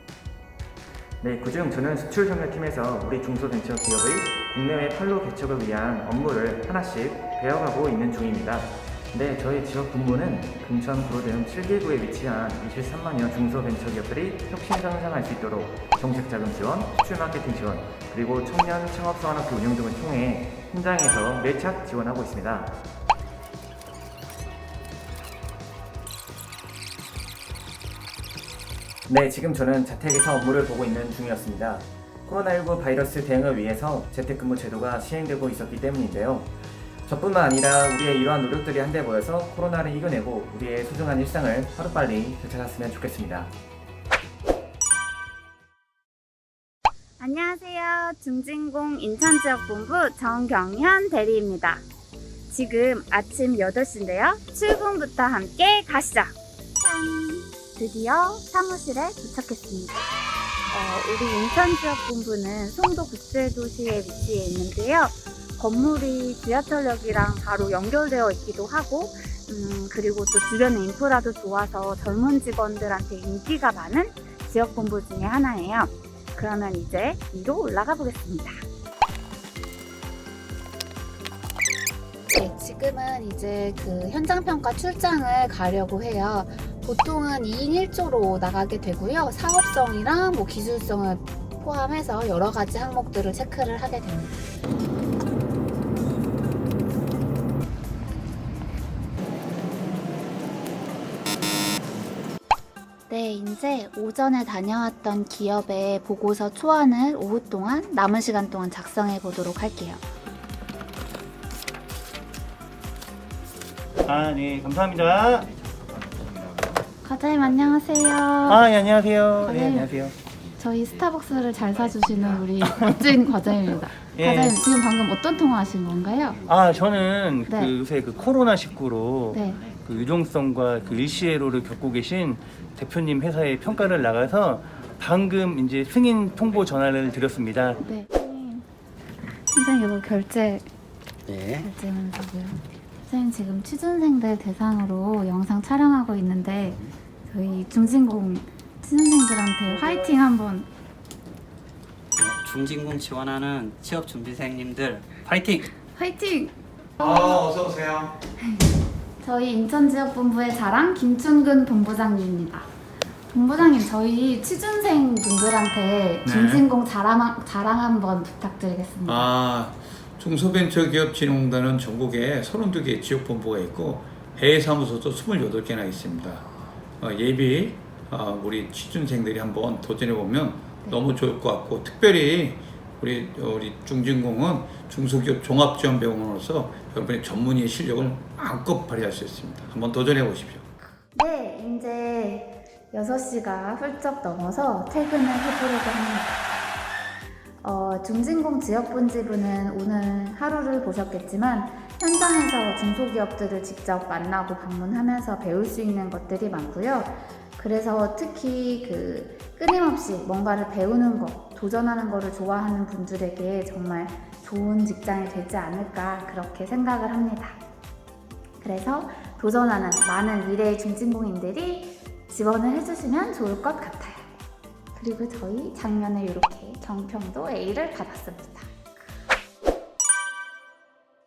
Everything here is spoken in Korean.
네, 그중 저는 수출 협력팀에서 우리 중소벤처 기업의 국내외 판로 개척을 위한 업무를 하나씩 배워가고 있는 중입니다. 네, 저희 지역 본부는 금천 구로 등 7개구에 위치한 23만여 중소벤처 기업들이 혁신 성장할 수 있도록 정책 자금 지원, 수출 마케팅 지원, 그리고 청년 창업 사관학교 운영 등을 통해 현장에서 밀착 지원하고 있습니다. 네, 지금 저는 자택에서 업무를 보고 있는 중이었습니다. 코로나19 바이러스 대응을 위해서 재택근무 제도가 시행되고 있었기 때문인데요. 저뿐만 아니라 우리의 이러한 노력들이 한데 모여서 코로나를 이겨내고 우리의 소중한 일상을 하루빨리 되찾았으면 좋겠습니다. 안녕하세요. 중진공 인천지역본부 정경현 대리입니다. 지금 아침 8시인데요. 출근부터 함께 가시죠. 짠! 드디어 사무실에 도착했습니다. 어, 우리 인천지역본부는 송도 국제도시에 위치해 있는데요. 건물이 지하철역이랑 바로 연결되어 있기도 하고, 음, 그리고 또 주변의 인프라도 좋아서 젊은 직원들한테 인기가 많은 지역본부 중에 하나예요. 그러면 이제 위로 올라가 보겠습니다. 네, 지금은 이제 그 현장 평가 출장을 가려고 해요. 보통은 2인 1조로 나가게 되고요. 사업성이랑 뭐 기술성을 포함해서 여러 가지 항목들을 체크를 하게 됩니다. 네, 이제 오전에 다녀왔던 기업의 보고서 초안을 오후 동안 남은 시간 동안 작성해 보도록 할게요. 아, 네, 감사합니다. 과장님 안녕하세요. 아, 예, 안녕하세요. 네, 과장님. 안녕하세요. 저희 스타벅스를 잘 사주시는 우리 멋진 과장입니다. 예. 과장님 지금 방금 어떤 통화하신 건가요? 아, 저는 네. 그 요새 그 코로나 19로 네. 그 유동성과 그 일시애로를 겪고 계신 대표님 회사에 평가를 나가서 방금 이제 승인 통보 전화를 드렸습니다. 네. 선생님 이거 결제 네. 결제 문서고요. 선생님 지금 취준생들 대상으로 영상 촬영하고 있는데 저희 중진공 취준생들한테 화이팅 한번 중진공 지원하는 취업 준비생님들 파이팅! 화이팅! 아, 어서 오세요. 저희 인천지역본부의 자랑 김춘근 본부장님입니다. 본부장님 저희 취준생 분들한테 네. 중진공 자랑, 자랑 한번 부탁드리겠습니다. 아, 중소벤처기업진흥공단은 전국에 32개 지역본부가 있고 해외 사무소도 28개나 있습니다. 어, 예비 어, 우리 취준생들이 한번 도전해 보면 너무 좋을 것 같고 특별히 우리 우리 중진공은 중소기업 종합지원병원으로서 여러분의 전문의 실력을 마음껏 발휘할 수 있습니다. 한번 도전해 보십시오. 네, 이제 6시가 훌쩍 넘어서 퇴근을 해보려고 합니다. 어, 중진공 지역본지부는 오늘 하루를 보셨겠지만 현장에서 중소기업들을 직접 만나고 방문하면서 배울 수 있는 것들이 많고요. 그래서 특히 그 끊임없이 뭔가를 배우는 것, 도전하는 것을 좋아하는 분들에게 정말 좋은 직장이 되지 않을까 그렇게 생각을 합니다. 그래서 도전하는 많은 미래의 중진공인들이 지원을 해주시면 좋을 것 같아요. 그리고 저희 작년에 이렇게 정평도 A를 받았습니다.